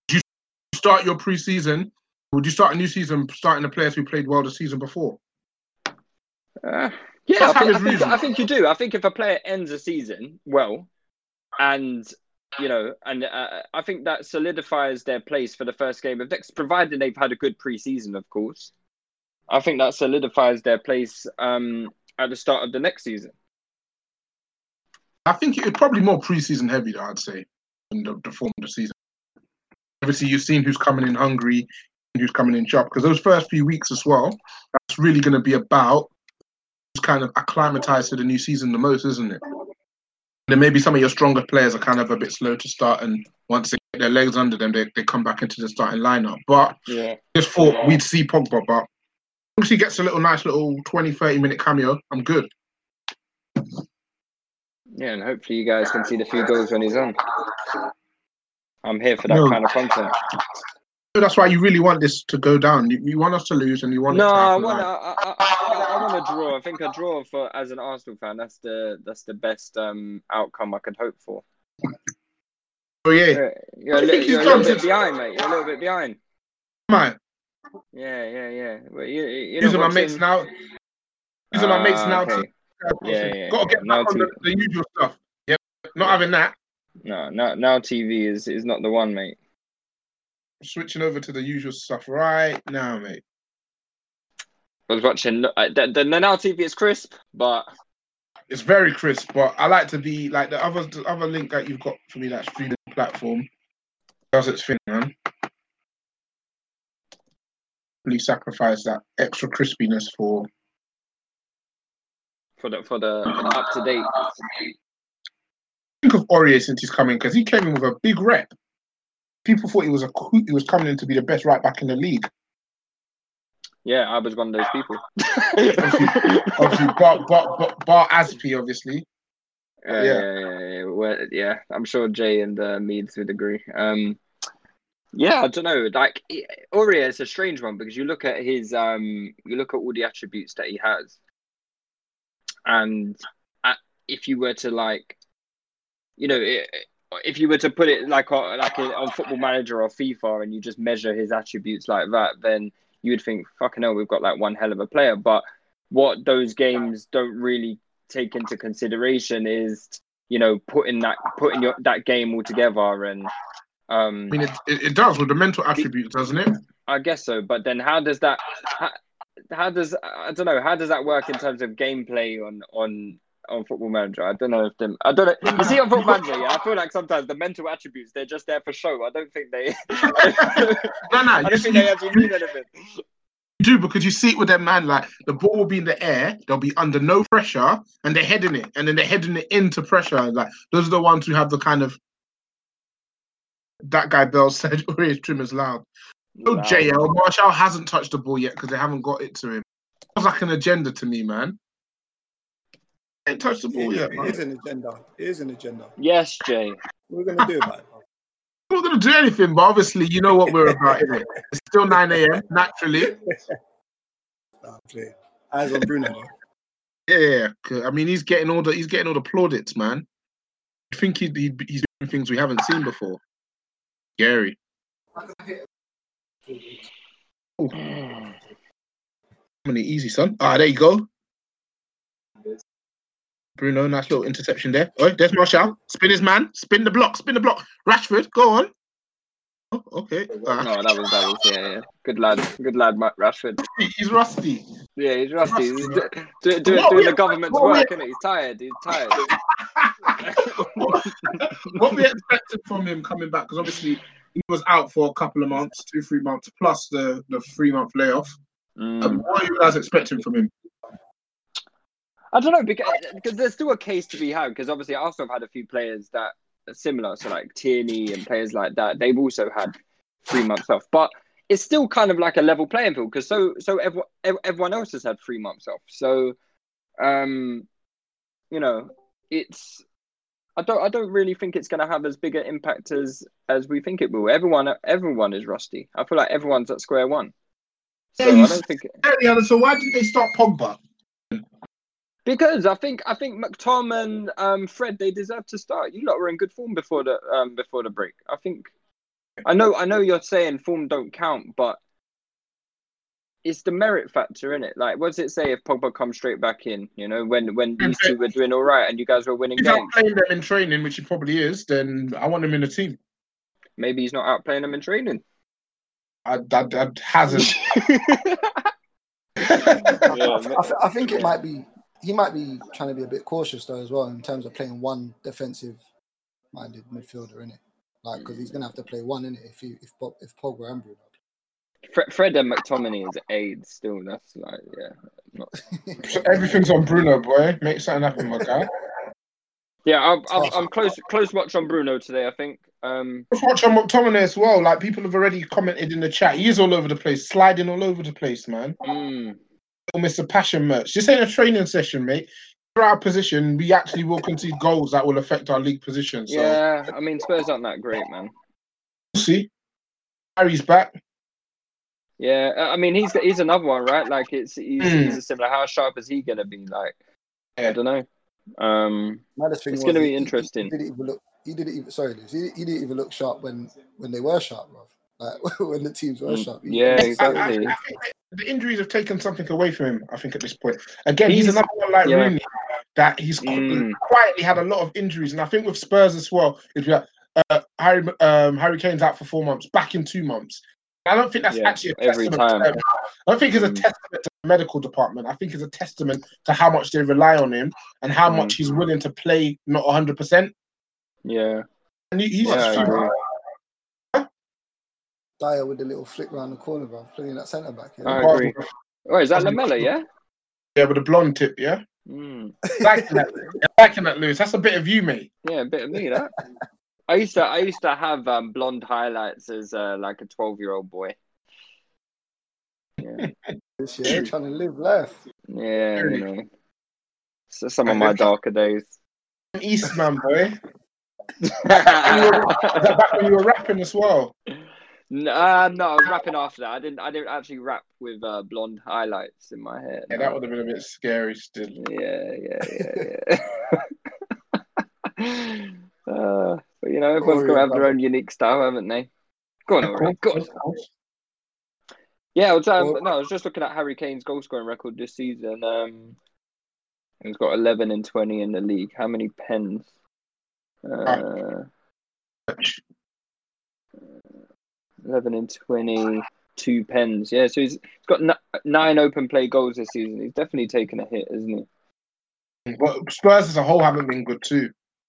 you start your preseason. Would you start a new season starting the players who played well the season before? Uh, yeah, I That's think, I, Harry's think, reason. I think you do. I think if a player ends a season well, and you know, and uh, I think that solidifies their place for the first game of next, provided they've had a good preseason, of course. I think that solidifies their place um, at the start of the next season. I think it's probably more preseason heavy, though, I'd say, than the, the form of the season. Obviously, you've seen who's coming in hungry, and who's coming in sharp, because those first few weeks as well, that's really going to be about who's kind of acclimatized to the new season the most, isn't it? Then maybe some of your stronger players are kind of a bit slow to start, and once they get their legs under them, they, they come back into the starting lineup. But Yeah, just thought we'd see Pogba, but as long as he gets a little nice little 20, 30 minute cameo, I'm good. yeah, and hopefully you guys can see the few goals when he's on. I'm here for that No. kind of content. So that's why you really want this to go down. You, you want us to lose, and you want. No, it to I happen want like- I, I, I, I want to draw. I think a draw for as an Arsenal fan, that's the that's the best um, outcome I could hope for. Oh yeah, You're, you're, a, I think little, he's you're a little done bit since- behind, mate. You're a little bit behind. man. Yeah, yeah, yeah. Well, you, you These are my mates now. These are my mates now. Ah, Okay. Yeah, yeah, Got to yeah. get Now back on the, to- the usual stuff. Yep. Not having that. No, now, now TV is, is not the one, mate. Switching over to the usual stuff right now, mate. I was watching. look, uh, The, the, the now TV is crisp, but It's very crisp, but I like to be like the other the other link that you've got for me, that streaming platform does its thing, man. Really sacrifice that extra crispiness for for the for the, for the up to date. think of Aurier since he's coming because he came in with a big rep. People thought he was a coo- he was coming in to be the best right back in the league. Yeah, I was one of those people. Obviously, bar bar bar, bar Aspi, obviously. yeah, Yeah. yeah, yeah, yeah. Well, yeah, I'm sure Jay and uh, Meads would agree. Um, Yeah, I don't know. Like Aurea is a strange one because you look at his um you look at all the attributes that he has. And uh, if you were to like you know, i- if you were to put it like on, like on Football Manager or FIFA and you just measure his attributes like that, then you would think fucking hell, we've got like one hell of a player, but what those games don't really take into consideration is you know putting that putting your, that game all together and um I mean, it, it, it does with the mental attributes, doesn't it? I guess so, but then how does that? How, how does I don't know? How does that work in terms of gameplay on on on Football Manager? I don't know if them. I don't know. You see on Football Manager, yeah, I feel like sometimes the mental attributes they're just there for show. I don't think they. No, no, I you don't see- think they actually mean anything. You do because you see it with that man. Like the ball will be in the air, they'll be under no pressure, and they're heading it, and then they're heading it into pressure. Like those are the ones who have the kind of that guy Bell said, "Oh, "His trim is loud." No, Wow. JL Marshall hasn't touched the ball yet because they haven't got it to him. Sounds like an agenda to me, man. Ain't touched the ball yet, man. It is an agenda. It is an agenda. Yes, Jay. What are we gonna do about it? We're not going to do anything, but obviously, you know what we're about, innit? It's still 9 a.m., naturally. Nah, play. Eyes on Bruno. though. Yeah, 'cause, I mean, he's getting all the he's getting all the plaudits, man. I think he, he, he's doing things we haven't seen before. Gary. Uh, Ooh. Coming in easy, son. Ah, there you go. Bruno, nice little interception there. Oh, there's Marshall. Spin his man. Spin the block. Spin the block. Rashford, go on. Oh, okay. No, Ah, that was that was yeah, yeah. Good lad, good lad, Matt Rashford. he's rusty. Yeah, he's rusty. He's do, do, do, What doing we- the government's what we- work, is He's tired. He's tired. what what we expected from him coming back because obviously he was out for a couple of months, two, three months, plus the, the three month layoff. Mm. Um, what are you guys expecting from him? I don't know because, because there's still a case to be had because obviously Arsenal have had a few players that are similar, so like Tierney and players like that. They've also had three months off, but it's still kind of like a level playing field because so so everyone everyone else has had three months off. So, um, you know, it's I don't I don't really think it's going to have as big an impact as as we think it will. Everyone everyone is rusty. I feel like everyone's at square one. So I don't think So why didn't they start Pogba? Because I think I think McTom and um, Fred they deserve to start. You lot were in good form before the um, before the break. I think I know I know you're saying form don't count, but it's the merit factor in it. Like, what does it say if Pogba comes straight back in? You know, when when these two were doing all right and you guys were winning If he's out games, playing them in training, which he probably is, then I want him in the team. maybe he's not out playing them in training. I, that, that hasn't. I, th- I think it might be he might be trying to be a bit cautious though as well in terms of playing one defensive minded midfielder in it, like because he's gonna have to play one in it if he if Bob, if Pogba and Bruno. Fre- Fred and McTominay is aids still. That's like yeah, not so everything's on Bruno, boy. Make something happen, my guy. yeah. I'm, I'm, I'm close close watch on Bruno today. I think. Um, Just watch on McTominay as well. Like people have already commented in the chat. He is all over the place, sliding all over the place, man. mm. little Mr. Passion merch. This ain't a training session, mate. For our position, we actually will concede goals that will affect our league position. So Yeah, I mean Spurs aren't that great, man. we'll see. Harry's back. Yeah, I I mean he's he's another one, right? Like it's he's, Hmm. he's a similar. How sharp is he gonna be? Like I Yeah. don't know. Um, Maddest thing It's was gonna be he- he- interesting. He, didn't even look. He didn't even sorry, Lewis, he, he didn't even look sharp when when they were sharp, bro. Like when the teams were mm, sharp. He- yeah, I- I- I exactly. think the injuries have taken something away from him. I think at this point, again, he's, He's- another one like yeah. Rooney that he's qu- Mm. quietly had a lot of injuries, and I think with Spurs as well, is like uh, Harry um, Harry Kane's out for four months, back in two months. I don't think that's Yeah, actually a every testament to time. them. I don't think it's a Mm. testament to the medical department. I think it's a testament to how much they rely on him and how Mm. much he's willing to play not 100%. Yeah, And he, he's Yeah, just I agree. Dyer with the little flick round the corner, bro, playing that centre back. I Yeah. Bars- agree. Oh, is that Lamella? Yeah. Yeah, with a blonde tip, yeah? Mm. Liking that, liking that, Lewis. That's a bit of you, mate. Yeah, a bit of me that. I used to I used to have um, blonde highlights as uh, like a twelve year old boy. Yeah, This year, trying to live life. yeah, you know. So some of my darker days. Eastman, boy. Is that back when you were rapping as well? N- Uh, no, I was rapping after that. I didn't. I didn't actually rap with uh, blonde highlights in my hair. Yeah, no. that would have been a bit scary still. Yeah, yeah, yeah, yeah. Uh, but you know, everyone's Oh, got to yeah, have their brother. own unique style, haven't they? Go on, Of Ori. Go on. Yeah, I was, um, no, I was just looking at Harry Kane's goal scoring record this season. Um, he's got 11 and 20 in the league. How many pens? Uh, 11 and 20, two pens. Yeah, so he's, he's got n- nine open play goals this season. He's definitely taken a hit, isn't he? But Spurs as a whole haven't been good too.